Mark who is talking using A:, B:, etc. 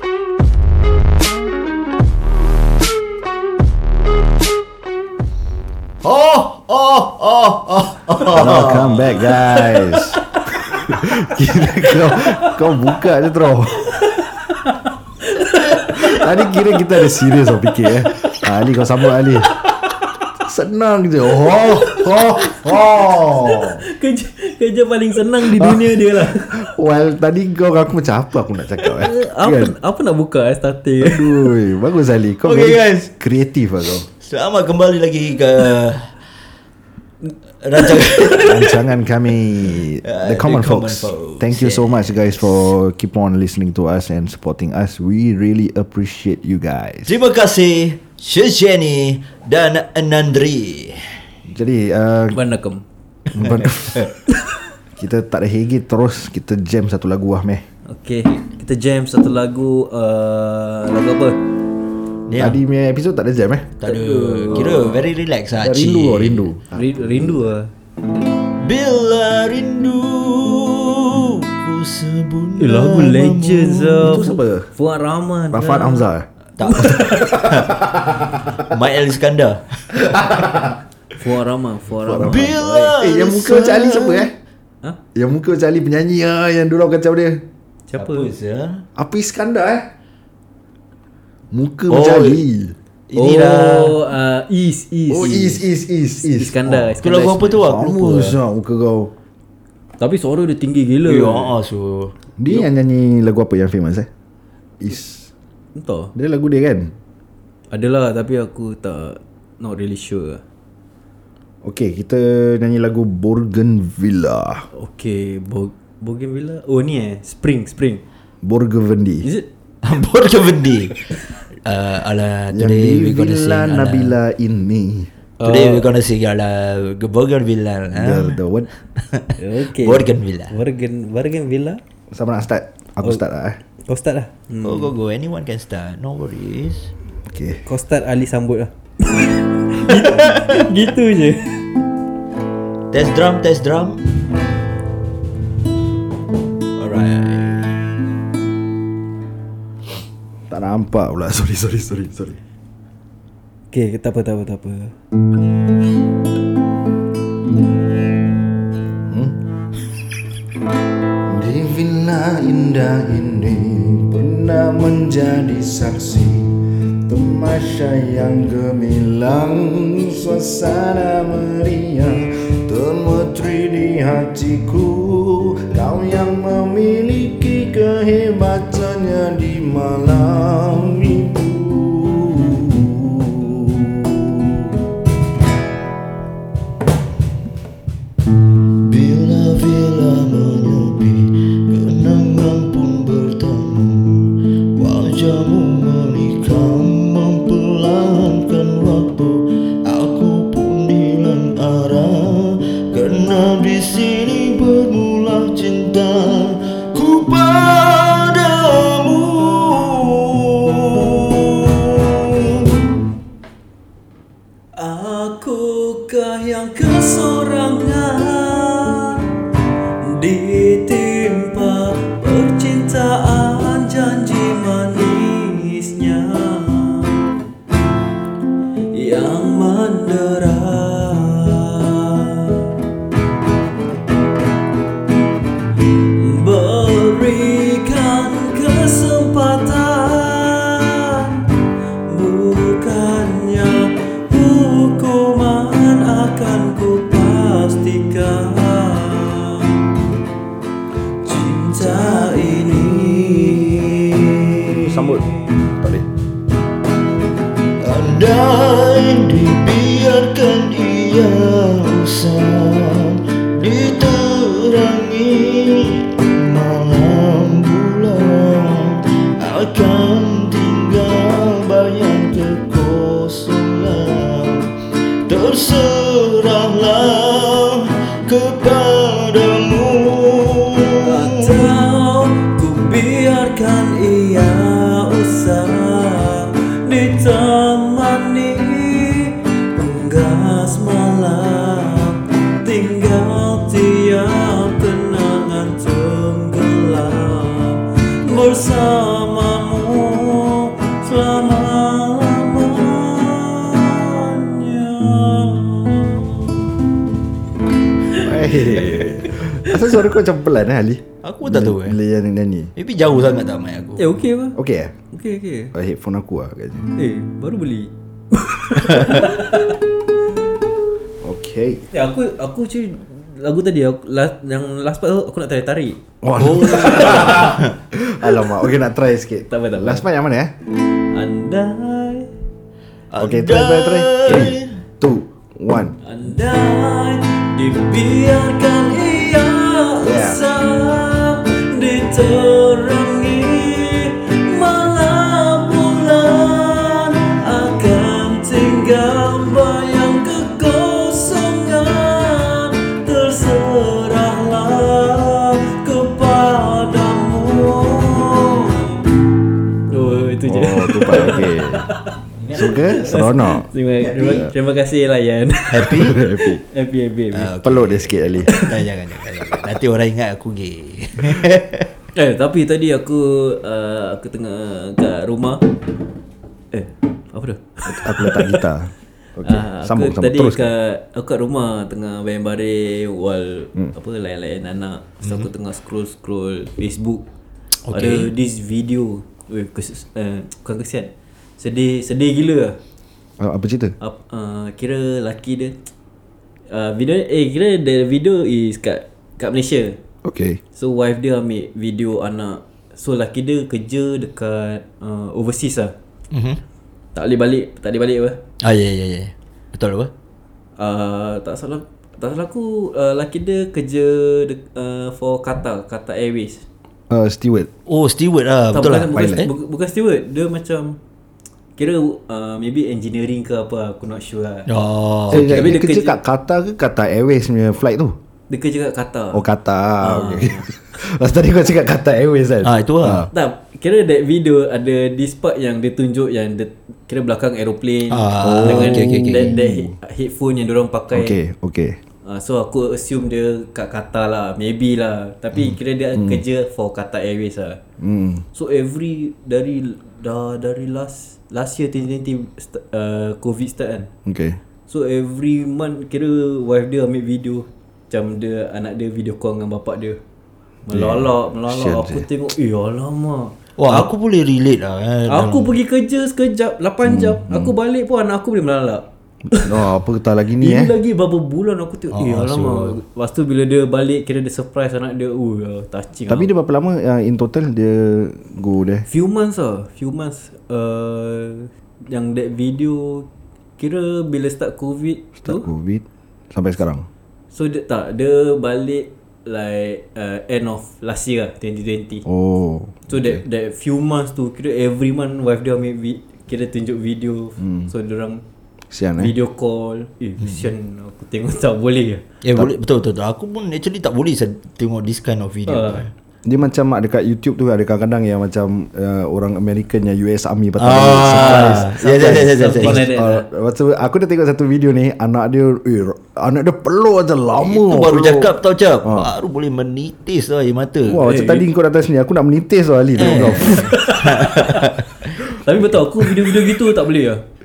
A: Oh, oh, oh, oh.
B: Welcome back guys. Kira kau, kau buka je terus. Tadi kira kita ada serius tau fikir eh. Ah, Ali kau sambut Ali. Senang je. Oh, oh, oh.
C: kerja kerja paling senang di dunia dia lah.
B: Well, tadi kau aku macam apa aku nak cakap eh.
C: apa apa nak buka eh starting.
B: Aduh, bagus Ali. Kau
A: Okay,
B: very
A: guys.
B: kreatif lah kau.
A: Selamat kembali lagi ke rancangan
B: rancangan kami
A: Uh,
B: The Common
A: The Common
B: Folks.
A: Folks,
B: Thank you so
A: yes.
B: much guys for keep on listening to us and supporting us. We really appreciate you guys.
A: Terima kasih Shishani dan Nandri.
B: Jadi uh,
C: Vanakkam.
B: ber- Eh, kita tak ada hegi terus kita jam satu lagu ah meh.
C: Okay, kita jam satu lagu uh, lagu apa?
A: Ni ah,
B: Tadi punya episod tak ada jam eh.
A: tak ada. Kira very relax ah.
B: Dah rindu oh, rindu.
C: Ri- Rindu lah.
A: Bila rindu ku
C: Eh,
A: sebut.
C: lagu Legends lah.
B: Itu siapa?
C: Fuad Rahman.
B: Rafat
A: Ya.
C: lah.
B: Hamzah. eh?
A: Tak. Mike El Iskandar.
C: Fuad Rahman. Fuad Rahman.
A: Bila
B: Eh yang muka macam Ali siapa eh?
C: Ha?
B: Yang muka macam Ali penyanyi ah yang dulu kacau dia.
C: Siapa?
A: Apa sah?
B: Apa Iskandar eh? Muka
A: Oh,
B: macam Ali.
A: Inilah.
C: Oh, uh, Is Is.
B: Oh is is is is.
C: Iskandar.
A: Tu lagu apa tu ah? aku lupa.
B: Sama sah muka kau
C: Tapi suara dia tinggi gila.
A: Ya, ah, so.
B: Dia yang nyanyi lagu apa yang famous eh? Is
C: Entah.
B: Dia lagu dia kan?
C: Adalah tapi aku tak not really sure.
B: Okay kita nyanyi lagu Borgenvilla
C: Okay, Bo Bougainvillea. Oh ni eh, spring, spring.
B: Borgenvendi
C: Is it?
A: Ambon ke bendi? Uh, ala
B: Yang
A: today
B: di
A: we gonna sing
B: Villa
A: ala,
B: Nabila ini
A: Today we gonna sing ala Bougainville ha?
B: Uh, The, the what?
C: Okay.
A: Bougainvillea.
C: Borgen Bougainvillea.
B: Sama nak start? Aku start lah eh
C: Kau start lah.
A: Go go go anyone can start no worries
B: Okay
C: Kau start Ali sambut lah. gitu je.
A: Test drum test drum Alright
B: Tak nampak pula Sorry sorry sorry sorry
C: Okay, tak apa, tak apa, tak apa.
B: Di villa indah ini pernah menjadi saksi Temasya yang gemilang, suasana meriah Termetri di hatiku, kau yang memiliki kehebatannya di malam itu
A: Bila bila menyupi Kenangan pun bertemu Wajahmu menikam Memperlahankan waktu Aku pun hilang arah Karena di sini bermula cinta Ku padamu
C: Akukah yang kesorangan Ditimpa percintaan janji manisnya Yang mendera Berikan kesempatan Bukannya hukuman akan ku pastikan Cinta ini
B: Sambut Tak boleh
A: Andai dibiarkan ia usang Diterangi malam bulan Akan tinggal bayang kekosongan Terserahlah kepadamu
C: Atau bersamamu selamanya
B: Eh, Asal suara kau macam pelan eh Ali
A: Aku tak tahu eh.
B: Bila yang nyanyi
A: Maybe jauh sangat tak mic aku.
C: Eh okey apa?
B: Okay eh
C: Okey okey
B: Oh, Headphone aku lah katanya
C: Eh baru beli
B: Okay
C: Eh aku aku cuy lagu tadi aku, last, yang last part tu aku nak tarik-tarik
B: Oh, Alamak Okay nak try sikit
C: Tak apa, tak apa.
B: Last part yang mana eh
C: Andai
B: Okay try try try
A: Andai
B: 3 2 1
C: Andai dibiarkan
B: Ya.
C: ia usah diterangi malam bulan akan tinggal bayang kekosongan terserahlah kepadamu. Oh itu je.
B: Oh tu part okay Suka seronok
C: Terima, terima,
B: Ya.
C: terima kasih Layan.
B: Happy Happy
C: happy happy. happy.
B: Peluk dia sikit Ali
A: Tak jangan, jangan, jangan. Nanti orang ingat aku gay.
C: Eh tapi tadi aku uh, aku tengah kat rumah. Eh apa tu?
B: Aku letak gitar Okay
C: Ah,
B: Sambung
C: aku
B: sambung
C: tadi
B: Terus
C: kat aku kat rumah tengah bayang-bayang wall
B: Hmm.
C: apa layan-layan anak. So aku tengah scroll scroll Facebook. Ada this video. Weh, kes, uh, bukan kesian. Sedih sedih gila lah.
B: Ah, Apa cerita
C: Ap, uh, kira laki dia uh, video eh kira the video is kat kat Malaysia.
B: Okay
C: So wife dia ambil video anak So laki dia kerja dekat uh, overseas lah
A: Mhm.
C: Tak boleh balik Tak boleh balik apa
A: Ah ya ya ya. Betul apa?
C: uh, Tak salah Tak salah aku uh, Laki dia kerja de- uh, For Qatar Qatar Airways
B: uh, Steward
A: Oh steward lah
C: tak,
A: betul lah.
C: bukan, bukan,
B: pilot. eh?
C: bukan, bukan steward Dia macam Kira uh, maybe engineering ke apa lah, Aku not sure lah
A: Oh.
B: Eh,
C: okay.
B: Dia,
C: Tapi
B: dia
C: dia
B: kerja
C: kerja-
B: kat Qatar ke Qatar Airways punya flight tu?
C: Dia kerja kat Qatar
B: Oh Qatar. Okay. Lepas tadi kau cakap Qatar Airways kan?
A: Ah itu lah.
C: Tak, kira that video ada this part yang dia tunjuk yang dia, kira belakang aeroplane
A: Ah,
C: dengan
A: okay, okay, okay.
C: that, that he- headphone yang diorang pakai.
B: Okay, okay.
C: Uh, so aku assume dia kat Qatar lah, maybe lah. Tapi kira dia kerja for Qatar Airways lah.
B: Hmm.
C: So every dari dah dari last last year 2020 st- uh, COVID start kan.
B: Okay.
C: So every month kira wife dia ambil video macam dia anak dia video call dengan bapak dia. Melalak,
B: Kesian
C: melalak. Aku tengok, eh alamak.
A: Wah aku boleh relate lah. eh.
C: Aku pergi kerja sekejap 8 jam Aku balik pun anak aku boleh melalak
B: No, apa kata lagi ni eh?
C: Ini
B: Ah,
C: lagi berapa bulan aku tengok Eh alamak Lepas tu bila dia balik Kira dia surprise anak dia Oh ya touching
B: Tapi
C: Tapi
B: dia berapa lama uh, in total dia go there?
C: Few months lah Few months uh, Yang that video Kira bila start covid
B: Tak COVID sampai sekarang.
C: So dia tak Dia balik Like uh, End of last year lah, 2020
B: Oh.
C: So that that few months tu Kira every month Wife dia ambil vi- Kira tunjuk video So orang
B: Sian Hmm. eh. Hmm.
C: Video call Eh kesian aku tengok tak boleh ya.
A: Eh boleh betul betul. betul. Aku pun actually tak boleh se- tengok this kind of video.
C: Ah.
A: kan.
B: Dia macam dekat YouTube tu ada kadang-kadang yang macam uh, orang American yang US Army patah balik.
A: Ah, ya ya ya ya, ya.
C: Something like that
B: Uh,
C: lah.
B: lepas tu aku dah tengok satu video ni anak dia eh, anak dia peluk macam lama.
A: Itu baru
B: peluk.
A: cakap tau cap. Baru boleh menitis lah air mata.
B: Wah macam tadi kau datang sini Aku nak menitis tu Ali Tengok kau
C: Tapi betul aku video-video gitu tak boleh lah